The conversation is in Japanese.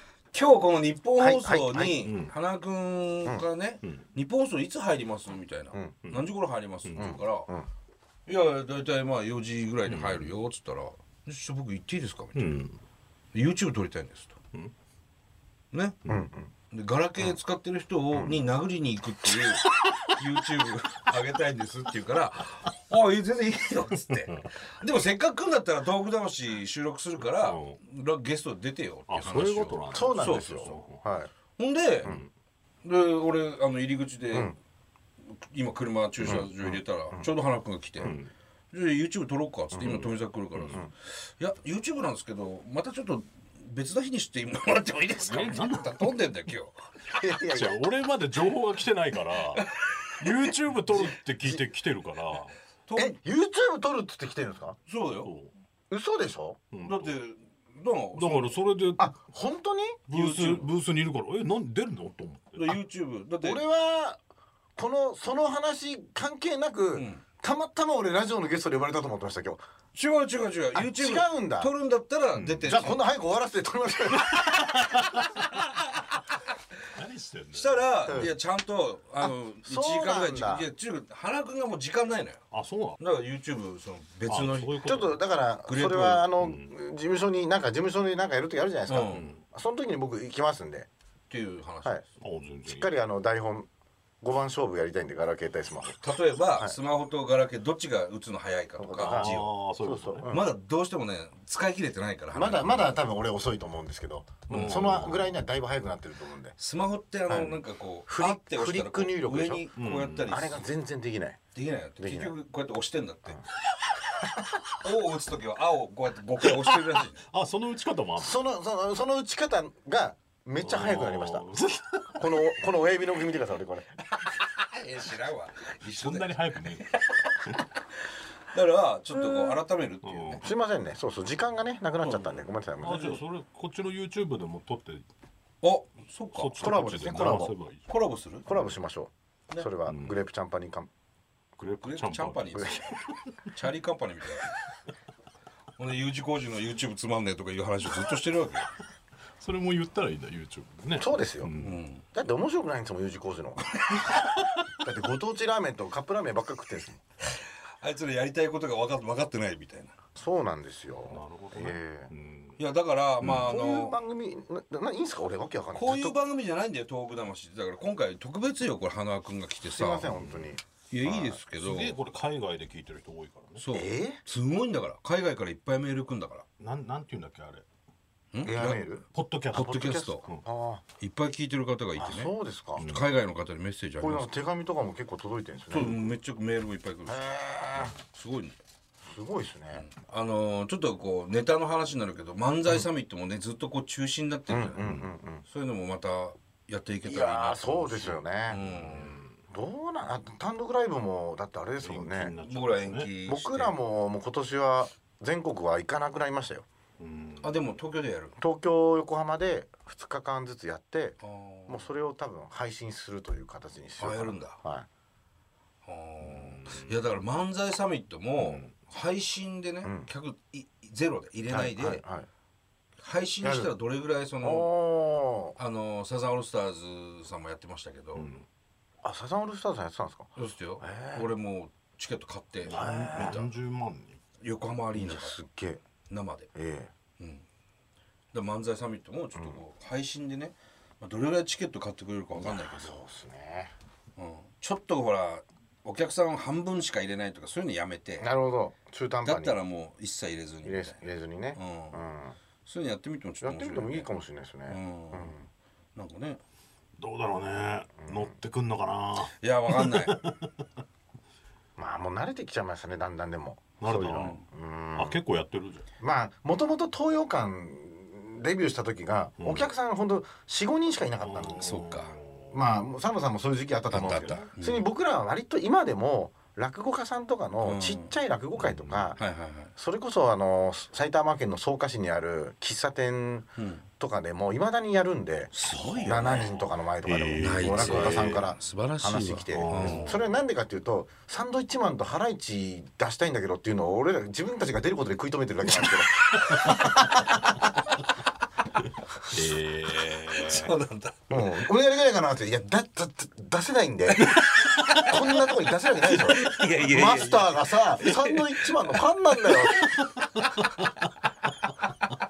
今日この日本放はい送はいはに花輪くんがね「日本放送いつ入ります?」みたいな「何時頃入ります?」って言うから「いや大体まあ4時ぐらいに入るよ」っつったら「ちょっと僕行っていいですか?」みたいな「YouTube 撮りたいんです」と。ね、でガラケー使ってる人を、に殴りに行くっていう YouTube あげたいんですって言う から「あ全然いいよ」っつって「でもせっかく来るんだったら東北魂収録するから、ゲスト出てよ」っていうあ話をそういうことなんだそうなんですよそうそうはいほんで、で俺あの入り口で、今車駐車場入れたら、ちょうど花君が来て。で YouTube 撮ろうかっつって今富澤来るから、いや YouTube なんですけどまたちょっと別の日にしてもらってもいいですか?」って言ったら飛んでんだよ今日。いやいやいじゃあや俺まで情報が来てないから YouTube 撮るって聞いて来てるからとえ YouTube 撮るっつって来てるんですかそうだよ、そ嘘でしょだってどうなのうだからそれであ本当にブ YouTube ースブースにいるからえ何出るのと思ってだから YouTube だって俺はこのその話関係なく、んたまたま俺ラジオのゲストで呼ばれたと思ってました今日違う違う違うあ YouTube 違うんだ撮るんだったら出て、じゃあこんな早く終わらせて撮りましょうよ何してんのしたら、いやちゃんとあの1時そうなんだ間ぐらい時間いや中原君がもう時間ないのよあそうなのだから YouTube その別のあそういうこちょっとだからそレープれはあの、事務所になんか事務所になんかやる時あるじゃないですか、うんその時に僕行きますんでっていう話はいであ全然しっかりあの台本5番勝負やりたいんでガラケー対スマホす、例えば、スマホとガラケーどっちが打つの早いかとかはい字をああそういうことそうねそうまだどうしてもね使い切れてないからまだ原君まだ多分俺遅いと思うんですけど、そのぐらいにはだいぶ早くなってると思うんで、スマホってあの、はいなんかこうフリッあって押したらこうフリック入力で上しょにこうやったり、あれが全然できないできないよってでき結ない局こうやって押してんだって青を打つ時は青をこうやって5回押してるらし いあその打ち方もあんのそのそのその打ち方がめっちゃ早くなりましたあーこのこの親指の組みてください俺これえ知らんわ一そ緒んだなよに早くねだからちょっとこう改めるっていうねすいませんねそうそう時間がねなくなっちゃったんでごめんなさいごめんあなじさゃいあそれこっちの YouTube でも撮ってあそっかそっちコラボですねこっち流せばいいじコラボするコラボしましょう、ねそれはグレープチャンパニーかゃんグレーグレプープチチャャンンパパニニーーですよチャーリーカンパニーみたいなほんで U 字工事の YouTube つまんねえとかいう話をずっとしてるわけよそれも言ったらいいんだ YouTube でねそうですよ、うんだって面白くないんですもん U 字工 事のだってご当地ラーメンとカップラーメンばっか食ってるんですもん あいつらやりたいことが分か分かってないみたいなそうなんですよなるほどねえうえんいやだからまああこういうの番組なないいんですか俺わけわかんないこういずっうと番組じゃないんだよ東北魂だから今回特別よこれ花輪君が来てすいませさん本当にいやいいですけすどげえこれ海外で聞いてる人多いからねそうえすごいんだから海外からいっぱいメール来んだからなんなんていうんだっけあれんエアメールポッドキャスポトッドキャストうんあいっぱい聞いてる方がいーあてねそうですか、こ海外の方にメッセージありういうまのす手紙とかも結構届いてるんですそうねめっちゃメールもいっぱい来るしへーすごいねすごいですね、あのーちょっとこうネタの話になるけど漫才サミットもね、ずっとこう中止になってるじゃない、うんうんうんそういうのもまたやっていけいたらいいやーなと思そうですよね、うどうなんあ単独ライブもだってあれですもん延期になっねんちゃう僕ら延期して僕らももう今年は全国は行かなくなりましたようんあでも東京でやる東京横浜で2日間ずつやってあもうそれを多分配信するという形にしようかなあやるんだはいーいやだから漫才サミットも配信でね、うん客いゼロで入れないで、はいはい配信したらどれぐらいそおのおーあのーサザンオールスターズさんもやってましたけど、んあサザンオールスターズさんやってたんですかそうですよ、へー俺もうチケット買って見た40万人横浜アリーナからすっげえ生でえで漫才サミットもちょっとこう配信でね、まあ、どれぐらいチケット買ってくれるかわかんないえけそうっすねど、うんちょっとほらお客さん半分しか入れないとかそういうのやめてなるほど中途半だ端っにたらもう一切入れずにみ入たれいずな入れずにね、ううんんそういうのやってみてもちょやっっとてみてもいいかもしれないですね、面白いよね、うんなんかねどうだろうね乗ってくんのかないやわかんないまあもう慣れてきちゃいましたねだんだんでもなるほそういうのどあ結構やってるじまあもともと東洋館デビューした時が、お客さんほんと45人しかいなかったのそうかまあもう佐野さんもそういう時期あったと思うんですけあったどあったそれに僕らは割と今でも落語家さんとかのうんちっちゃい落語会とか、はいはいはいそれこそあの埼玉県の草加市にある喫茶店うんとかでもいまだにやるんで、すごいよね7人とかの前とかでも、えーこう落語家さんから素晴らしいわ話してきて、うんそれはなんでかっていうとサンドイッチマンとハライチ出したいんだけどっていうのを俺ら自分たちが出ることで食い止めてるだけなんですけどえ そうなんだうん、俺がやりたいかなって「いやだだだ出せないんでこんなとこに出せるわけないでしょ」いやいやいやいやマスターがさサンドイッチマンのファンなんだよ